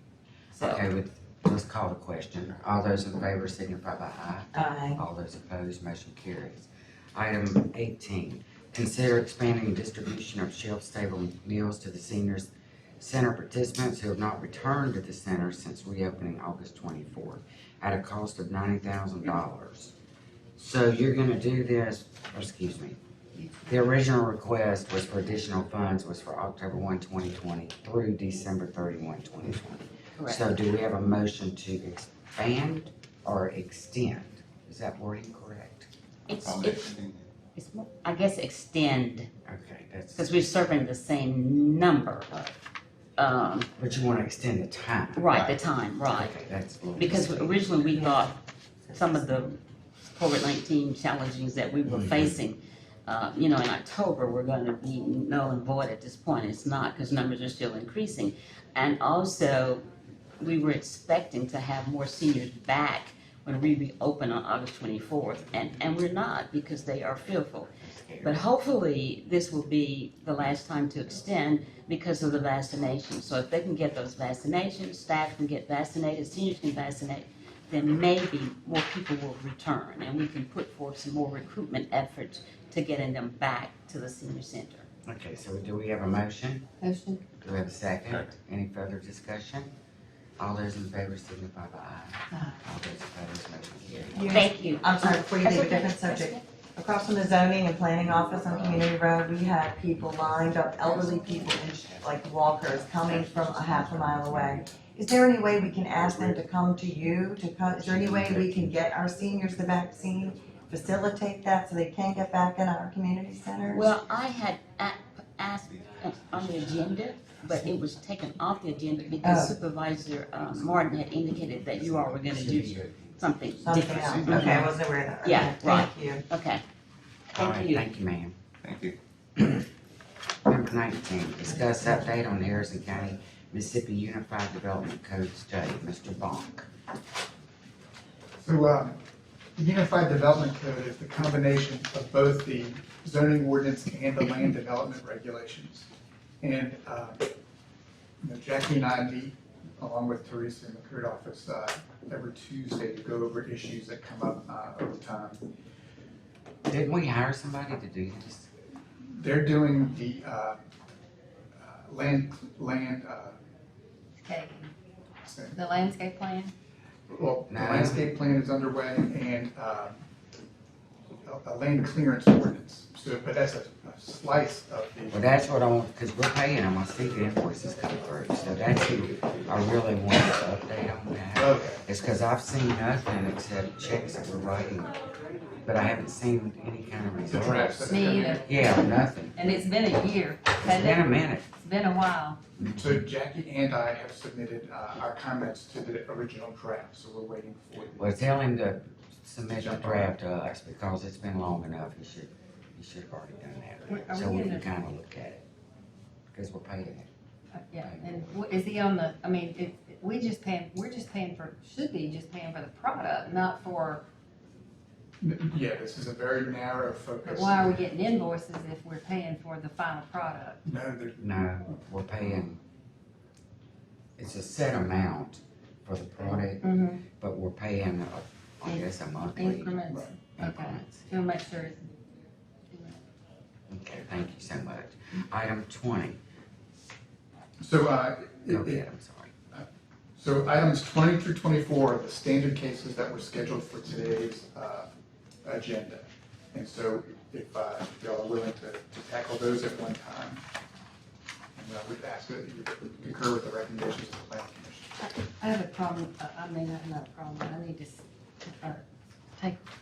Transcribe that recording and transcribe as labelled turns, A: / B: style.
A: So,
B: uh,
C: Okay, with- let's call the question. All those in favor signify by aye.
B: Aye.
C: All those opposed, motion carries. Item eighteen, consider expanding distribution of shelf-stable meals to the seniors center participants who have not returned to the center since reopening August twenty-fourth at a cost of ninety thousand dollars. So you're gonna do this, or excuse me, the original request was for additional funds was for October 1, 2020, through December 31, 2020.
A: correct.
C: So do we have a motion to expand or extend? Is that wording correct?
A: It's,
D: I'll
A: it's,
D: extend
A: it's, more- I guess extend,
C: Okay,
A: because
C: that's,
A: we're serving the same number of, um,
C: but you wanna extend the time?
A: right, the time, right.
C: Okay, that's. a little
A: Because
C: confusing.
A: originally we thought some of the COVID-19 challenges that we were
C: Mhm.
A: facing, uh, you know, in October, were gonna be null and void at this point. It's not, because numbers are still increasing. And also, we were expecting to have more seniors back when we reopen on August 24th, and, and we're not, because they are fearful. But hopefully, this will be the last time to extend because of the vaccination. So if they can get those vaccinations, staff can get vaccinated, seniors can vaccinate, then maybe more people will return and we can put forth some more recruitment efforts to getting them back to the senior center.
C: Okay, so do we have a motion?
B: Motion.
C: Do we have a second?
D: Second.
C: Any further discussion? All those in favor signify by aye.
B: Aye.
C: All those opposed, motion carries.
A: Thank you.
B: I'm sorry, before you
A: That's
B: leave,
A: okay.
B: different subject. Across from the zoning and planning office on Community Road, we had people lined up, elderly people, in- like walkers, coming from a half a mile away. Is there any way we can ask them to come to you, to come, is there any way we can get our seniors the vaccine? Facilitate that so they can get back in our community centers?
A: Well, I had a- asked uh, on the agenda, but it was taken off the agenda because
B: Oh.
A: Supervisor uh, Martin had indicated that you all were gonna do something
B: Something else,
A: different.
B: okay, I wasn't aware of that. Okay,
A: Yeah, right.
B: Thank you.
A: Okay.
C: All
A: Thank
C: right,
A: you.
C: Thank you, ma'am.
D: Thank you.
C: Number nineteen, discuss update on Harrison County Mississippi Unified Development Code study. Mr. Bonk.
E: So, uh, the Unified Development Code is the combination of both the zoning ordinance and the land development regulations. And, uh, you know, Jackie and I meet, along with Teresa in the code office, uh, every Tuesday to go over issues that come up, uh, over time.
C: Didn't we hire somebody to do this?
E: They're doing the, uh, uh, land, land, uh,
F: Okay,
E: so-
F: the landscape plan,
E: Well, the
C: No.
E: landscape plan is underway and, um, a, a land clearance ordinance, so, but that's a a slice of
C: Well,
E: the,
C: that's what I want, because we're paying them, I see the invoices come through, so that's who I really wanted to update on that.
E: okay,
C: It's because I've seen nothing except checks that we're writing, but I haven't seen any kind of
E: the drafts.
C: results.
E: that have come
F: Me
E: in.
F: either.
C: Yeah, nothing.
F: and it's been a year,
C: It's
F: hasn't
C: been a
F: it?
C: minute.
F: It's been a while.
E: So Jackie and I have submitted, uh, our comments to the original draft, so we're waiting for the
C: Well, tell him to submit the draft to us, because it's been long enough, he should, he should have already done
F: Are
C: that.
F: we
C: So we
F: in
C: can
F: the-
C: kind of look at it, because we're paying it.
F: Uh, Yeah, and wh- is he on the, I mean, if, we just paying, we're just paying for, should be just paying for the product, not for,
E: Yeah, this is a very narrow
F: but
E: focus.
F: why are we getting invoices if we're paying for the final product?
E: No, there's,
C: No, we're paying, it's a set amount for the product,
F: Mm-hmm.
C: But we're paying, uh, I guess, a monthly
F: Increments,
C: increments.
F: to make sure it's
C: Okay, thank you so much. Item twenty,
E: so, uh, it,
C: go
E: it,
C: ahead, I'm sorry.
E: So items twenty through twenty-four are the standard cases that were scheduled for today's uh, agenda. And so if uh, y'all are willing to to tackle those at one time, and uh, we'd ask that you concur with the recommendations of the planning commission.
F: I have a problem, uh, I mean, I have another problem, but I need to, s- uh, take